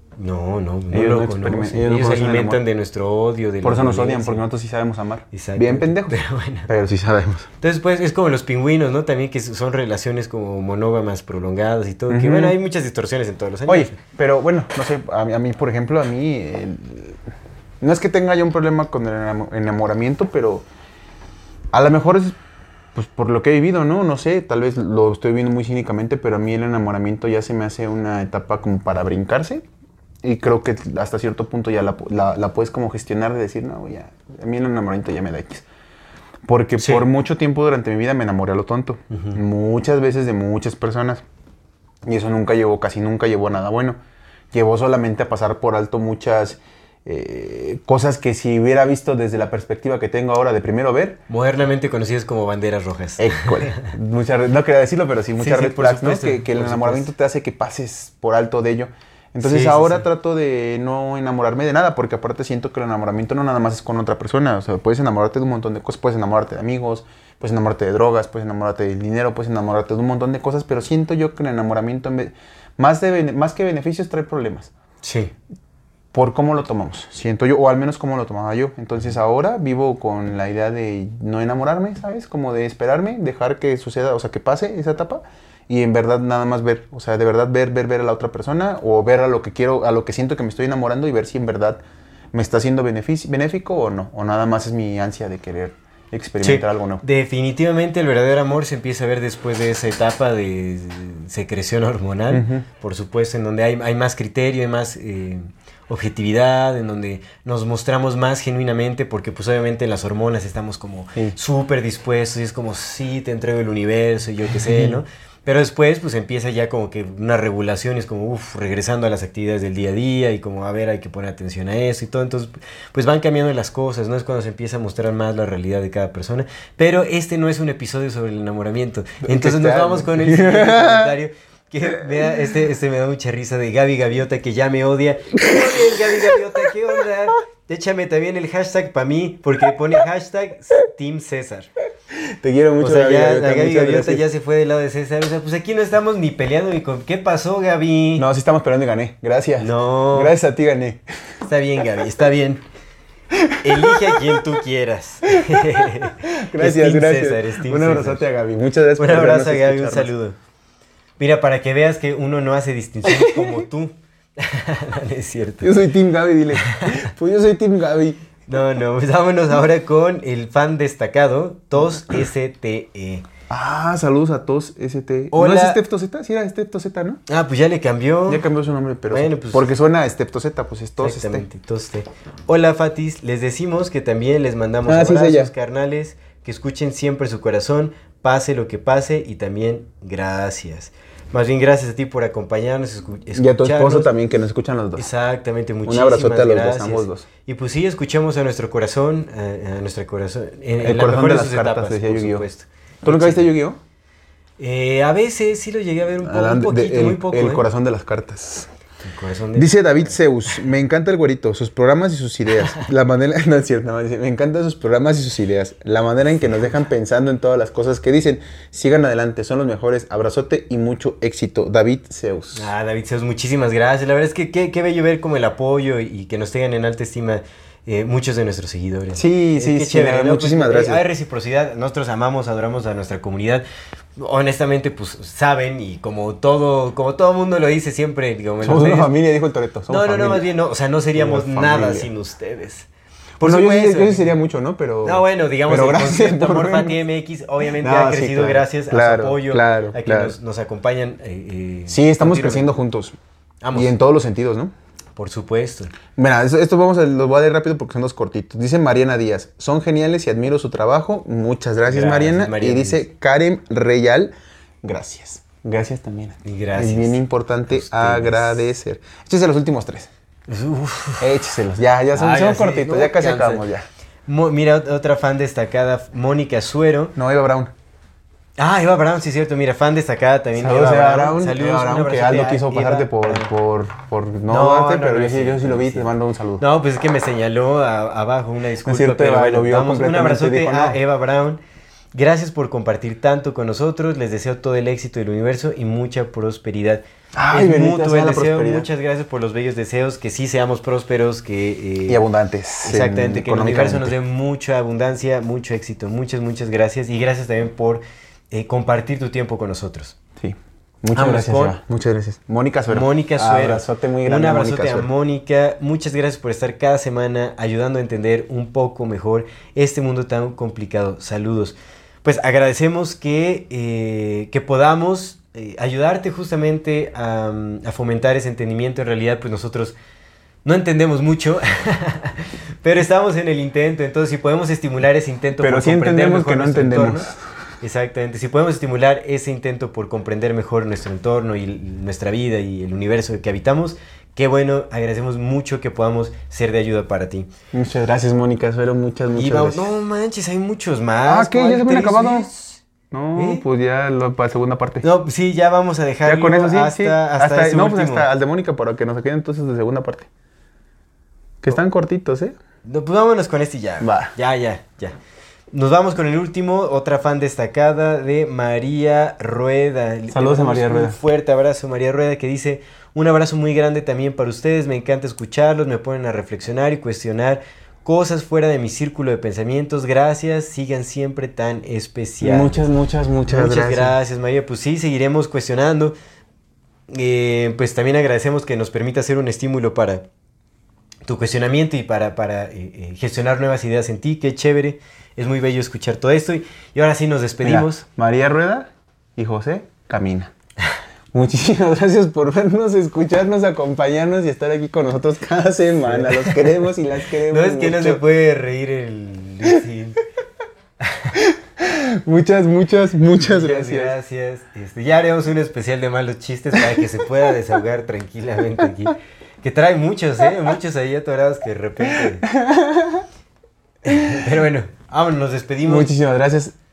No, no, no Ellos lo no conocen. ellos se alimentan de nuestro odio, de Por eso nos odian, porque nosotros sí sabemos amar. Exacto. Bien pendejos. Pero bueno. Pero sí sabemos. Entonces, pues, es como los pingüinos, ¿no? También que son relaciones como monógamas prolongadas y todo. Que bueno, hay muchas distorsiones en todos los Oye, animales. pero bueno, no sé, a mí, a mí, por ejemplo, a mí, no es que tenga yo un problema con el enamo- enamoramiento, pero a lo mejor es pues por lo que he vivido, ¿no? No sé, tal vez lo estoy viendo muy cínicamente, pero a mí el enamoramiento ya se me hace una etapa como para brincarse. Y creo que hasta cierto punto ya la, la- la puedes como gestionar de decir, no, ya, a mí el enamoramiento ya me da X. Porque Sí. por mucho tiempo durante mi vida me enamoré a lo tonto. Muchas veces de muchas personas. Y eso nunca llevó, casi nunca llevó a nada bueno. Llevó solamente a pasar por alto muchas eh, cosas que si hubiera visto desde la perspectiva que tengo ahora de primero ver, Modernamente conocidas como banderas rojas. Muchas no quería decirlo, pero sí, muchas sí, red por flags, ¿no? supuesto, Que, que el enamoramiento supuesto. te hace que pases por alto de ello. Entonces Sí, ahora sí. trato de no enamorarme de nada, porque aparte siento que el enamoramiento no nada más es con otra persona. O sea, puedes enamorarte de un montón de cosas. Puedes enamorarte de amigos, puedes enamorarte de drogas, puedes enamorarte del dinero, puedes enamorarte de un montón de cosas, pero siento yo que el enamoramiento, en vez- más, de, más que beneficios, trae problemas Sí. por cómo lo tomamos, siento yo, o al menos cómo lo tomaba yo. Entonces ahora vivo con la idea de no enamorarme, ¿sabes? Como de esperarme, dejar que suceda, o sea, que pase esa etapa y en verdad nada más ver, o sea, de verdad ver, ver, ver a la otra persona o ver a lo que quiero, a lo que siento que me estoy enamorando y ver si en verdad me está benefici- benéfico o no, o nada más es mi ansia de querer experimentar Sí, algo nuevo. Definitivamente el verdadero amor se empieza a ver después de esa etapa de secreción hormonal, por supuesto, en donde hay, hay más criterio, hay más eh, objetividad, en donde nos mostramos más genuinamente, porque pues obviamente en las hormonas estamos como Sí. súper dispuestos y es como, sí, te entrego el universo y yo qué sé, ¿no? Pero después pues empieza ya como que una regulación y es como, uff, regresando a las actividades del día a día y como, a ver, hay que poner atención a eso y todo. Entonces, pues van cambiando las cosas, ¿no? Es cuando se empieza a mostrar más la realidad de cada persona. Pero este no es un episodio sobre el enamoramiento. Entonces nos vamos con el siguiente comentario. Que me da- este, este me da mucha risa de Gaby Gaviota que ya me odia. Muy bien, Gaby Gaviota, ¿qué onda? Échame también el hashtag para mí, porque pone hashtag Team César. Te quiero mucho. O sea, Gaby ya la Gaby Gaviota ya se fue del lado de César. O sea, pues aquí no estamos ni peleando ni con. ¿Qué pasó, Gaby? No, sí estamos esperando y gané. Gracias. No. Gracias a ti gané. Está bien, Gaby, está bien. Elige a quien tú quieras. Gracias, gracias. César, un abrazote a Gaby. Muchas gracias Un por abrazo, habernos Gaby, un saludo. Mira, para que veas que uno no hace distinciones como tú. no es cierto. Yo soy Team Gaby, dile. Pues yo soy Team Gaby. No, no, pues vámonos ahora con el fan destacado, Tos STE. Ah, saludos a todos ST. Hola. ¿No es Stepto Z? Sí era Stepto Z, ¿no? Ah, pues ya le cambió. Ya cambió su nombre, pero Bueno, pues- porque suena a Stepto Z, pues es Tos este. Exactamente, Tos STE. Hola, Fatis. Les decimos que también les mandamos Ah, sí, abrazos, ella. carnales, que escuchen siempre su corazón, pase lo que pase y también gracias. Más bien, gracias a ti por acompañarnos, escu- Y a tu esposo escucharnos. también, que nos escuchan los dos. Exactamente, Un muchísimas abrazote a los dos, gracias. ambos dos. Y pues sí, escuchamos a nuestro corazón, a, a nuestro corazón, en, El corazón de las sus cartas, etapas, decía por Yu-Gi-Oh. ¿Tú nunca viste Yu-Gi-Oh? Eh, a veces sí lo llegué a ver un, po- un de- poquito, el, muy poco. el ¿eh? corazón de las cartas. De- Dice David Zeus, me encanta el güerito, sus programas y sus ideas. La manera, no es cierto, no, dice, me encantan sus programas y sus ideas. La manera en que nos dejan pensando en todas las cosas que dicen. Sigan adelante, son los mejores. Abrazote y mucho éxito. David Zeus. Ah, David Zeus, muchísimas gracias. La verdad es que qué, qué bello ver como el apoyo y, que nos tengan en alta estima eh, muchos de nuestros seguidores. Sí, Eh, sí, sí, la verdad, muchísimas Pues, eh, gracias. hay reciprocidad, nosotros amamos, adoramos a nuestra comunidad. Honestamente, pues saben y como todo, como todo mundo lo dice siempre, los Somos una familia, dijo el Toreto. No, no, no, más bien no, o sea, no seríamos nada familia. sin ustedes. Por no, yo, sí- supuesto. yo sí sería mucho, ¿no? Pero. No, bueno, digamos, pero el gracias por MX obviamente No, ha sí, crecido claro, gracias a claro, su apoyo, claro, a que nos, nos acompañan. eh, eh, Sí, estamos creciendo juntos. Vamos. Y en todos los sentidos, ¿no? Por supuesto. Mira, esto, esto vamos a, los voy a leer rápido porque son dos cortitos. Dice Mariana Díaz, son geniales y admiro su trabajo. Muchas gracias, Gracias, Mariana. Mariana Y dice. Karen Reyal, gracias. Gracias también. Y gracias Es bien importante ustedes. agradecer. Échese los últimos tres. Uf. Écheselos. Ya, ya son, Ah, son ya sí, cortitos. no ya casi cansa. acabamos ya. Mo- Mira, ot- otra fan destacada, Mónica Suero. No, Eva Brown. Ah, Eva Brown, sí es cierto. Mira, fan destacada también. Saludos Eva Brown. Saludos, Eva Brown, que Aldo quiso pasarte por, por, por no, No, darte, no, pero no, yo, sí, sí, yo sí lo vi. Te mando un saludo. No, pues es que me señaló a- abajo una disculpa. cierto, pero Eva, bueno, lo vio vamos, un abrazote dijo, a. Eva Brown. Gracias por compartir tanto con nosotros. Les deseo todo el éxito del universo y mucha prosperidad. Ay, es mutuo el deseo. Muchas gracias por los bellos deseos. Que sí seamos prósperos. Que, eh, Y abundantes. Exactamente, en- que el universo nos dé mucha abundancia, mucho éxito. Muchas, muchas gracias. Y gracias también por eh, compartir tu tiempo con nosotros. Sí. Muchas gracias, con-. Muchas gracias. Mónica Suero. Mónica Suero. Abrazote muy grande Un abrazote Mónica a. Mónica. Muchas gracias por estar cada semana ayudando a entender un poco mejor este mundo tan complicado. Saludos. Pues agradecemos que, eh, que podamos eh, ayudarte justamente a, a fomentar ese entendimiento. En realidad, pues nosotros no entendemos mucho, pero estamos en el intento. Entonces, si podemos estimular ese intento Pero sí entendemos mejor que no nuestro entendemos. entorno, Exactamente. Si podemos estimular ese intento por comprender mejor nuestro entorno y nuestra vida y el universo que habitamos, qué bueno. Agradecemos mucho que podamos ser de ayuda para ti. Muchas gracias, Mónica Suero. Muchas, muchas y vamos, gracias. no manches, hay muchos más. Ah, ¿qué? ¿Ya ¿Cuál se habían tres acabado? No, ¿Eh? pues ya lo, para la segunda parte. No, sí, ya vamos a dejar ya con eso sí, hasta, sí. hasta, Hasta, ese no, pues hasta al de Mónica para que nos queden entonces de segunda parte. Que están cortitos, ¿eh? No, pues vámonos con este y ya. Va. Ya, ya, ya. Nos vamos con el último, otra fan destacada de María Rueda. Saludos a María Rueda. Un fuerte abrazo, María Rueda, que dice, un abrazo muy grande también para ustedes, me encanta escucharlos, me ponen a reflexionar y cuestionar cosas fuera de mi círculo de pensamientos. Gracias, sigan siempre tan especiales. Muchas, muchas, muchas, Muchas gracias. gracias, María. Pues sí, seguiremos cuestionando. Eh, pues también agradecemos que nos permita hacer un estímulo para tu cuestionamiento y para, para eh, eh, gestionar nuevas ideas en ti. Qué chévere. Es muy bello escuchar todo esto. Y, y ahora sí nos Mira, despedimos. María Rueda y José Camina. Muchísimas gracias por vernos, escucharnos, acompañarnos y estar aquí con nosotros cada semana. Los queremos y las queremos. No es que no mucho. se puede reír el... muchas, muchas Muchas gracias. gracias. Este, ya haremos un especial de malos chistes para que se pueda desahogar tranquilamente aquí. Que trae muchos, ¿eh? Muchos ahí atorados que de repente... Pero bueno, vámonos, nos despedimos Muchísimas gracias.